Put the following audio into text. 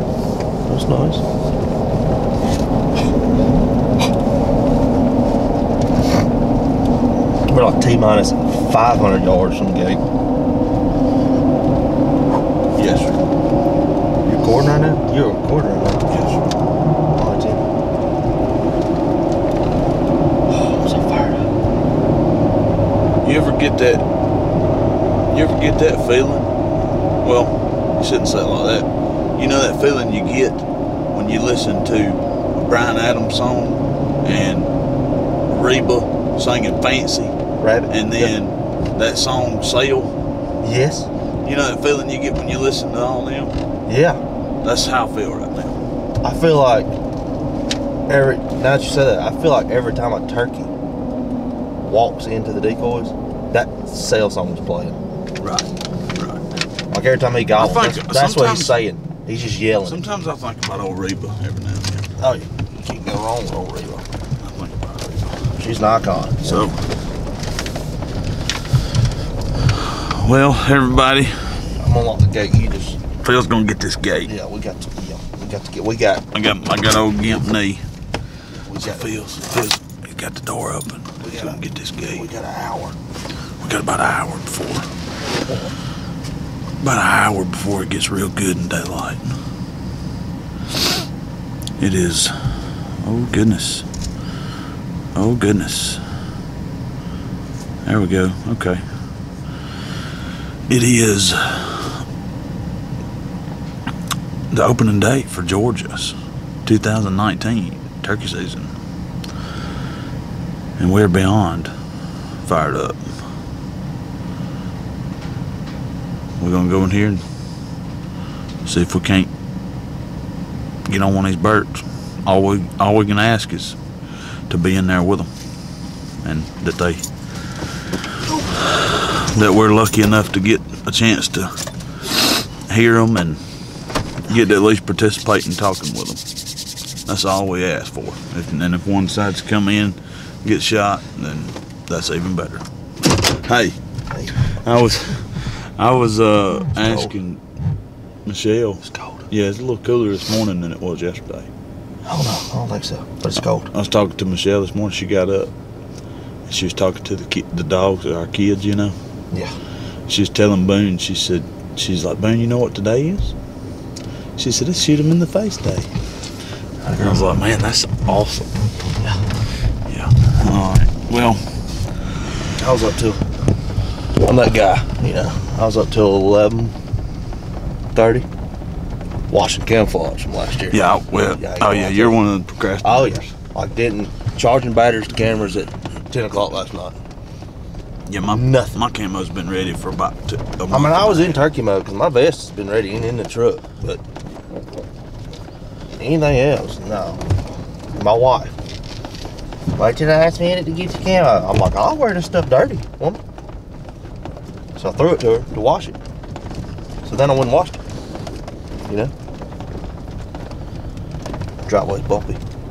That's nice. We're like T minus 500 yards from the gate. Yes, sir. You recording right now? You're recording right now. Yes, sir. All right, Tim. Oh, I'm so fired up. You ever get that? You ever get that feeling? Well, you shouldn't say it like that. You know that feeling you get when you listen to a Bryan Adams song and Reba singing "Fancy," Rabbit. and then that song "Sail." Yes. You know that feeling you get when you listen to all them. Yeah. That's how I feel right now. I feel like every now that you say that, I feel like every time a turkey walks into the decoys, that sail song is playing. Right. Right. Like every time he gobbles, think that's, that's what he's saying. He's just yelling. Sometimes I think about old Reba every now and then. oh, you can't go wrong with old Reba. I think about Reba. She's an icon. So, well, everybody, I'm gonna lock the gate. You just Phil's gonna get this gate. yeah, we got to yeah, we got to get we got I got I got old Gimp knee. we So got Phil's Phil's he got the door open. He's gonna get this gate. we got an hour. We got about an hour before. About an hour before it gets real good in daylight. It is. Oh goodness. Oh goodness. There we go. Okay. It is the opening date for Georgia's 2019 turkey season. And we're beyond fired up. We're gonna go in here and see if we can't get on one of these birds. All we all we can ask is to be in there with them, and that they that we're lucky enough to get a chance to hear them and get to at least participate in talking with them. That's all we ask for. If, and if one to come in, get shot, then that's even better. Hey, I was I was uh, asking Michelle. it's cold. Yeah, it's a little cooler this morning than it was yesterday. Oh no, I don't think so. But it's cold. I was talking to Michelle this morning. She got up. And she was talking to the ki- the dogs, our kids. You know. Yeah. She was telling Boone. She said, "She's like Boone. You know what today is?" She said, "It's shoot him in the face day." And I was like, "Man, that's awesome." Yeah. Yeah. All right. Well, I was up till I'm that guy, you know. I was up till eleven thirty. Washing camouflage from last year. yeah. Well. Yeah, Oh yeah. You're one of the procrastinators. Oh yeah. Like didn't charging batteries to cameras at ten o'clock last night. Yeah. My Nothing. My camo's been ready for about. Two, a I mean, I was in turkey mode because my vest has been ready and in the truck, but anything else, no. My wife. Wait till the last minute to get your camo. I'm like, I'll wear this stuff dirty, woman. So I threw it to her to wash it. So then I went and washed it. You know? Driveway's bumpy.